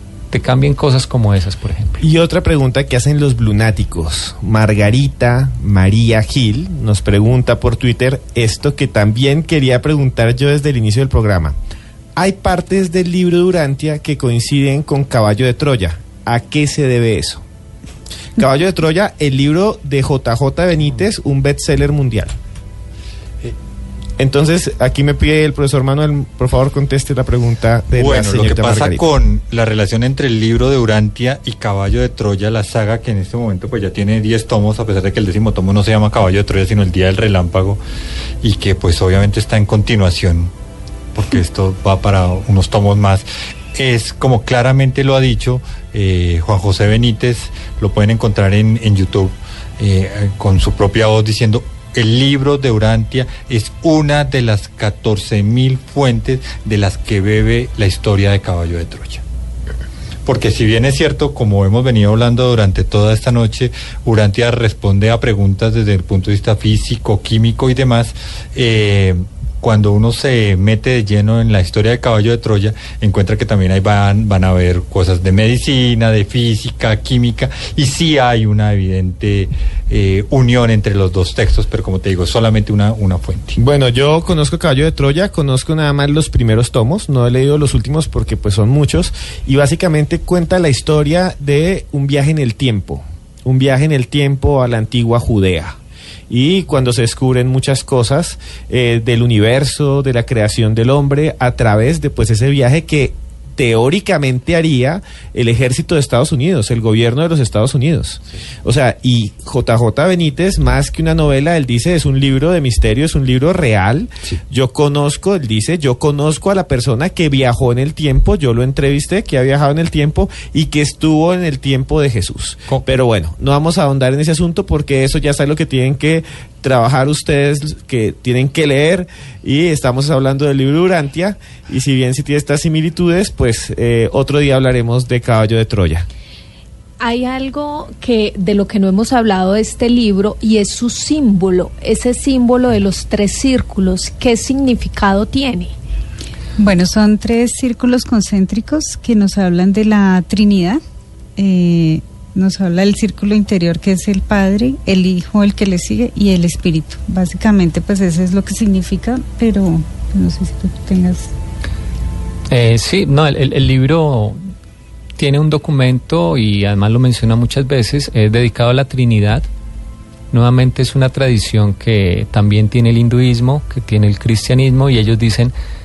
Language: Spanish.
te cambian cosas como esas, por ejemplo. Y otra pregunta que hacen los blunáticos. Margarita María Gil nos pregunta por Twitter esto que también quería preguntar yo desde el inicio del programa. Hay partes del libro Durantia que coinciden con Caballo de Troya. ¿A qué se debe eso? Caballo de Troya, el libro de JJ Benítez, un bestseller mundial. Entonces, aquí me pide el profesor Manuel, por favor, conteste la pregunta de bueno, la lo que pasa Margarita. con la relación entre el libro de Urantia y Caballo de Troya, la saga que en este momento pues ya tiene 10 tomos, a pesar de que el décimo tomo no se llama Caballo de Troya, sino el Día del Relámpago, y que pues obviamente está en continuación, porque esto va para unos tomos más. Es como claramente lo ha dicho eh, Juan José Benítez, lo pueden encontrar en, en YouTube eh, con su propia voz diciendo el libro de Urantia es una de las 14.000 fuentes de las que bebe la historia de Caballo de Troya. Porque si bien es cierto, como hemos venido hablando durante toda esta noche, Urantia responde a preguntas desde el punto de vista físico, químico y demás, eh, cuando uno se mete de lleno en la historia de Caballo de Troya, encuentra que también ahí van, van a ver cosas de medicina, de física, química, y sí hay una evidente eh, unión entre los dos textos, pero como te digo, solamente una, una fuente. Bueno, yo conozco Caballo de Troya, conozco nada más los primeros tomos, no he leído los últimos porque pues son muchos, y básicamente cuenta la historia de un viaje en el tiempo, un viaje en el tiempo a la antigua Judea y cuando se descubren muchas cosas eh, del universo, de la creación del hombre, a través de pues ese viaje que teóricamente haría el ejército de Estados Unidos, el gobierno de los Estados Unidos. O sea, y JJ Benítez, más que una novela, él dice, es un libro de misterio, es un libro real. Yo conozco, él dice, yo conozco a la persona que viajó en el tiempo, yo lo entrevisté, que ha viajado en el tiempo y que estuvo en el tiempo de Jesús. Pero bueno, no vamos a ahondar en ese asunto porque eso ya es lo que tienen que trabajar ustedes que tienen que leer y estamos hablando del libro Urantia y si bien si tiene estas similitudes pues eh, otro día hablaremos de Caballo de Troya. Hay algo que de lo que no hemos hablado de este libro y es su símbolo ese símbolo de los tres círculos qué significado tiene bueno son tres círculos concéntricos que nos hablan de la Trinidad eh, nos habla del círculo interior que es el Padre, el Hijo, el que le sigue y el Espíritu. Básicamente, pues eso es lo que significa, pero no sé si tú tengas... Eh, sí, no, el, libro tiene un documento y además lo menciona muchas veces, es dedicado a la Trinidad. Nuevamente es una tradición que también tiene el hinduismo, que tiene el cristianismo y ellos dicen